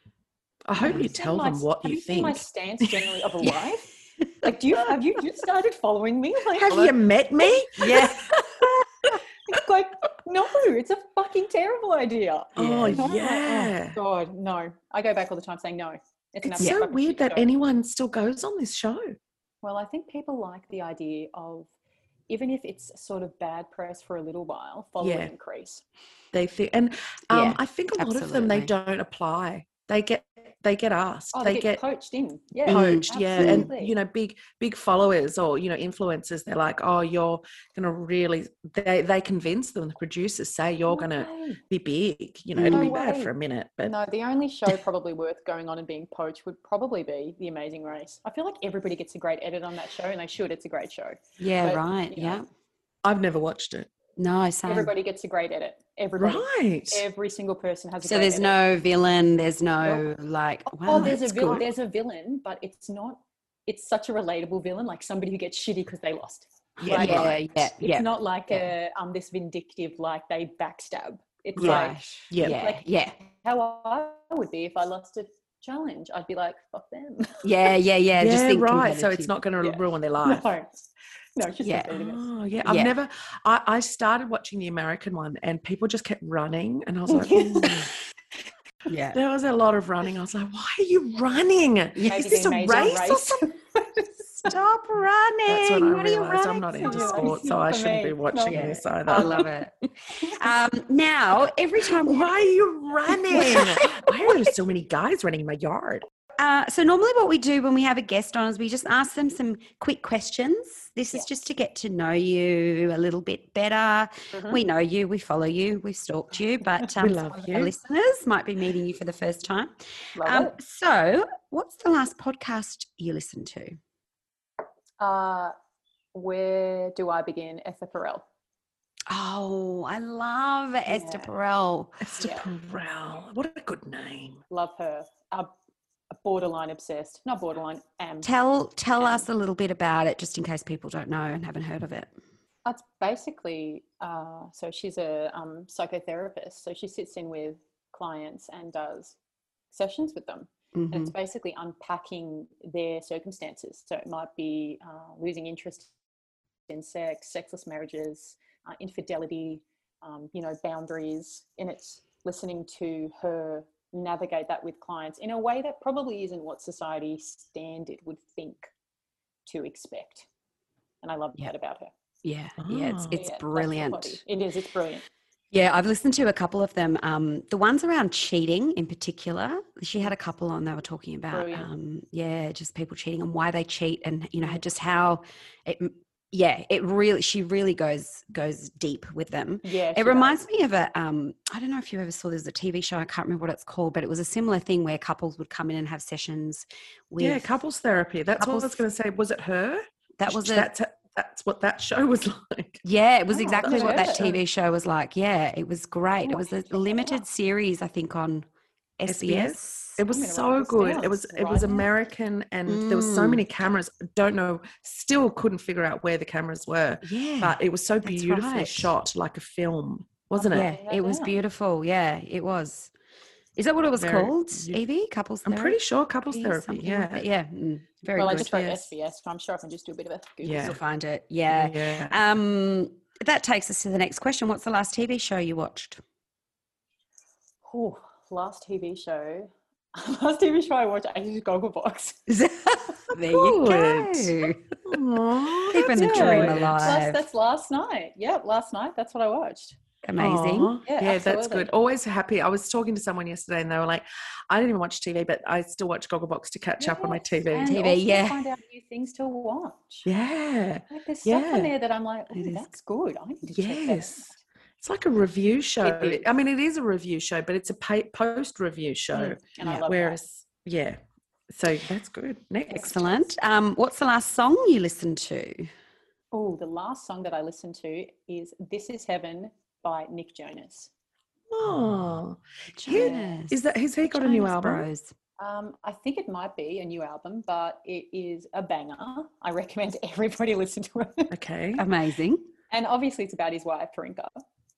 I hope you Have seen tell my them s- what have you seen think. my stance generally of a Yeah. life. Like, do you have you just started following me? Like, Have you met me? Yeah. like, no, it's a fucking terrible idea. Oh Yeah. No, I'm like, yeah. oh, God, no. I go back all the time saying no. It's, It's another so fucking weird shit that show." anyone still goes on this show. Well, I think people like the idea of even if it's sort of bad press for a little while, following Yeah. increase. They think, and um, Yeah, I think a lot of them they absolutely. don't apply. They get they get asked. Oh, they get poached in. Yeah. coached yeah and absolutely. you know big big followers or you know influencers they're like oh you're gonna really they they convince them the producers say you're No gonna way. be big you know it'll No be bad for way. a minute but No, the only show probably worth going on and being poached would probably be The Amazing Race. I feel like everybody gets a great edit on that show, and they should. It's a great show. Yeah, But, right. you know, Yeah. i've never watched it No, same. Everybody gets a great edit. Everybody. right Every single person has a so great there's edit. no villain, there's no like wow, oh, there's a that's villain. good. There's a villain, but it's not it's such a relatable villain, like somebody who gets shitty because they lost. Yeah, Like, yeah, right. yeah, It's yeah. not like Yeah. a um this vindictive like they backstab. It's Right. like Yeah. yeah, Like- yeah, how I would be if I lost a challenge. I'd be like, fuck them. yeah, yeah, yeah. just think right. So it's competitive. not going to Yeah. ruin their no, life. no, it's just Yeah. yeah. Oh yeah, I've Yeah. never. I, I started watching the American one, and people just kept running, and I was like, "Ooh." yeah, there was a lot of running. I was like, why are you running? Is this a race, or something? Stop running! That's when I What are you realised I'm running not for? into for? sports, so I For shouldn't me, be not watching me. this I either. love it. Um, now, every time we Why are you running? Why are there so many guys running in my yard? Uh, so normally what we do when we have a guest on is we just ask them some quick questions. This is just to get to know you a little bit better. Mm-hmm. We know you, we follow you, we've stalked you, but um, love some of our you. listeners might be meeting you for the first time. Um, it. so what's the last podcast you listened to? Uh, where do I begin? Esther Perel. Oh, I love Esther Yeah. Perel. Esther Yeah. Perel. What a good name. Love her. Uh, borderline obsessed. Not borderline. Am. Tell tell Yeah. us a little bit about it, just in case people don't know and haven't heard of it. That's basically uh, so she's a um, psychotherapist. So she sits in with clients and does sessions with them. And Mhm. it's basically unpacking their circumstances. So it might be uh, losing interest in sex, sexless marriages, uh, infidelity, um, you know, boundaries. And it's listening to her navigate that with clients in a way that probably isn't what society standard would think to expect. And I love Yeah. that about her. Yeah, yeah, it's Ah. it's Yeah, that's her body. brilliant. It is. It's brilliant. Yeah, I've listened to a couple of them. Um, the ones around cheating in particular, she had a couple on they were talking about, Brilliant. um, yeah, just people cheating and why they cheat, and you know, how- just how it, m- yeah, it really, she really goes goes deep with them. Yeah. she It does. reminds me of a, um, I don't know if you ever saw. There's a TV show I can't remember what it's called, but it was a similar thing where couples would come in and have sessions with. Yeah, couples therapy. That's what I was Couples- going to say. Was it her? that was it. that's, that's what that show was like. Yeah, it was Oh, I've exactly never what heard that of it. TV show was like. Yeah, it was great. Oh, It I was should a check that limited out. series, I think, on SBS. It was gonna write so this good. down It was it right was now. American, and there was so Mm. many cameras. Don't know, still couldn't figure out where the cameras were, Yeah. but it was so that's beautifully right. shot, like a film, wasn't it? yeah, writing that it was down. beautiful. Yeah, it was. Is that what it was Very- called, you- Evie? Couples I'm therapy? pretty sure couples therapy. something like Yeah. that. Yeah. mm, very Well, I good. just wrote yes. SBS, so I'm sure I can just do a bit of a Google. Yeah. You'll find it. Yeah. yeah. Um, that takes us to the next question. What's the last TV show you watched? Oh, last TV show. Last TV show I watched actually was Gogglebox. there you go. Good. Aw, Keeping the that's dream good. alive. Last, that's last night. Yep, last night. That's what I watched. Amazing. Aw, Yeah, Yeah, that's absolutely. good. Always happy. I was talking to someone yesterday and they were like, I didn't even watch TV, but I still watch Gogglebox to catch up on my Yes, TV. and TV, also yeah. Find out new things to watch. Yeah. Like, there's stuff Yeah. on there that I'm like, oh, It is- that's good. I need to check that Yes. out. It's like a review show. is. I mean, it is a review show, but it's a pa- post review show. Mm, And I Yeah. love that. Whereas, yeah. So that's good. Next. Excellent. Um, what's the last song you listened to? Oh, the last song that I listened to is "This Is Heaven" by Nick Jonas. Oh, Who- is that? Has he got a new Jonas album? Bros. Um, I think it might be a new album, but it is a banger. I recommend everybody listen to it. Okay. Um, Amazing. and obviously it's about his wife Parinka,